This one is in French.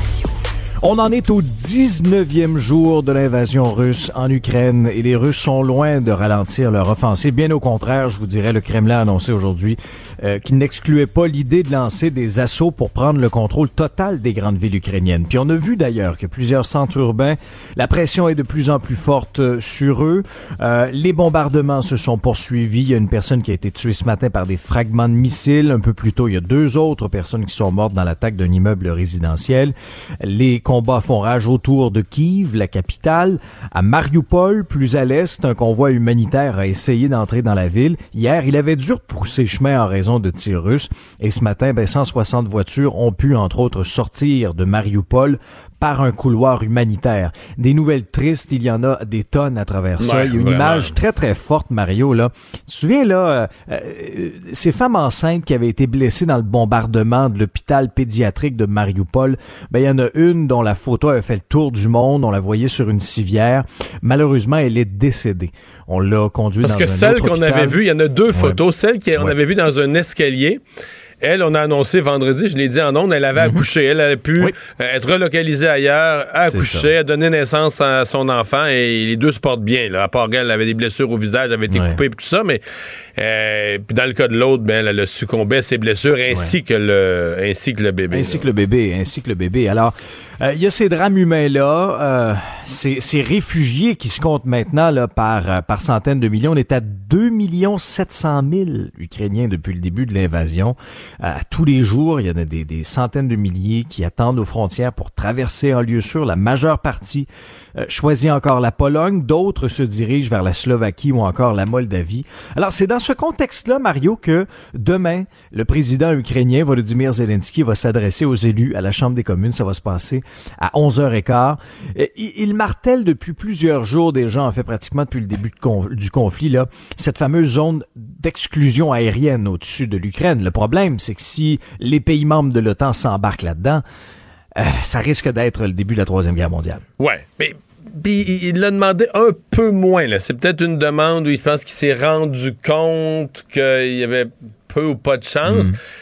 On en est au 19e jour de l'invasion russe en Ukraine et les Russes sont loin de ralentir leur offensive. Bien au contraire, je vous dirais, le Kremlin a annoncé aujourd'hui euh, qu'il n'excluait pas l'idée de lancer des assauts pour prendre le contrôle total des grandes villes ukrainiennes. Puis on a vu d'ailleurs que plusieurs centres urbains, la pression est de plus en plus forte euh, sur eux. Euh, les bombardements se sont poursuivis. Il y a une personne qui a été tuée ce matin par des fragments de missiles. Un peu plus tôt, il y a deux autres personnes qui sont mortes dans l'attaque d'un immeuble résidentiel. Les combats font rage autour de Kiev, la capitale. À Mariupol, plus à l'est, un convoi humanitaire a essayé d'entrer dans la ville. Hier, il avait dû repousser chemin en raison de tirs russes. Et ce matin, ben, 160 voitures ont pu, entre autres, sortir de Mariupol par un couloir humanitaire. Des nouvelles tristes, il y en a des tonnes à travers ça. il y a une image très très forte, Mario. Là, tu te souviens là, euh, euh, ces femmes enceintes qui avaient été blessées dans le bombardement de l'hôpital pédiatrique de Mariupol. Ben il y en a une dont la photo avait fait le tour du monde. On la voyait sur une civière. Malheureusement, elle est décédée. On l'a conduite Parce dans que un celle qu'on avait vue, il y en a deux Ouais. photos. Celle qu'on Ouais. avait vue dans un escalier. Elle, on a annoncé vendredi, je l'ai dit en ondes, elle avait accouché. Elle avait pu Mhm. Oui. être relocalisée ailleurs, a ça. a donné naissance à son enfant et les deux se portent bien. Là. À part qu'elle elle avait des blessures au visage, elle avait été Ouais. coupée et tout ça, mais euh, puis dans le cas de l'autre, ben, elle a succombé à ses blessures ainsi, que le, ainsi que le bébé. Ainsi là. que le bébé, ainsi que le bébé. Alors, il y a ces drames humains-là, euh, ces, réfugiés qui se comptent maintenant euh, par centaines de millions. On est à 2 700 000 Ukrainiens depuis le début de l'invasion. Euh, tous les jours, il y en a des, des centaines de milliers qui attendent aux frontières pour traverser en lieu sûr. La majeure partie euh, choisit encore la Pologne, d'autres se dirigent vers la Slovaquie ou encore la Moldavie. Alors, c'est dans ce contexte-là, Mario, que demain, le président ukrainien Volodymyr Zelensky va s'adresser aux élus à la Chambre des communes. Ça va se passer à 11h15. Euh, Il, martèle depuis plusieurs jours déjà, en fait pratiquement depuis le début du conflit, là, cette fameuse zone d'exclusion aérienne au-dessus de l'Ukraine. Le problème, c'est que si les pays membres de l'OTAN s'embarquent là-dedans, euh, ça risque d'être le début de la Troisième Guerre mondiale. Ouais, mais puis il l'a demandé un peu moins. là. C'est peut-être une demande où il pense qu'il s'est rendu compte qu'il y avait peu ou pas de chance.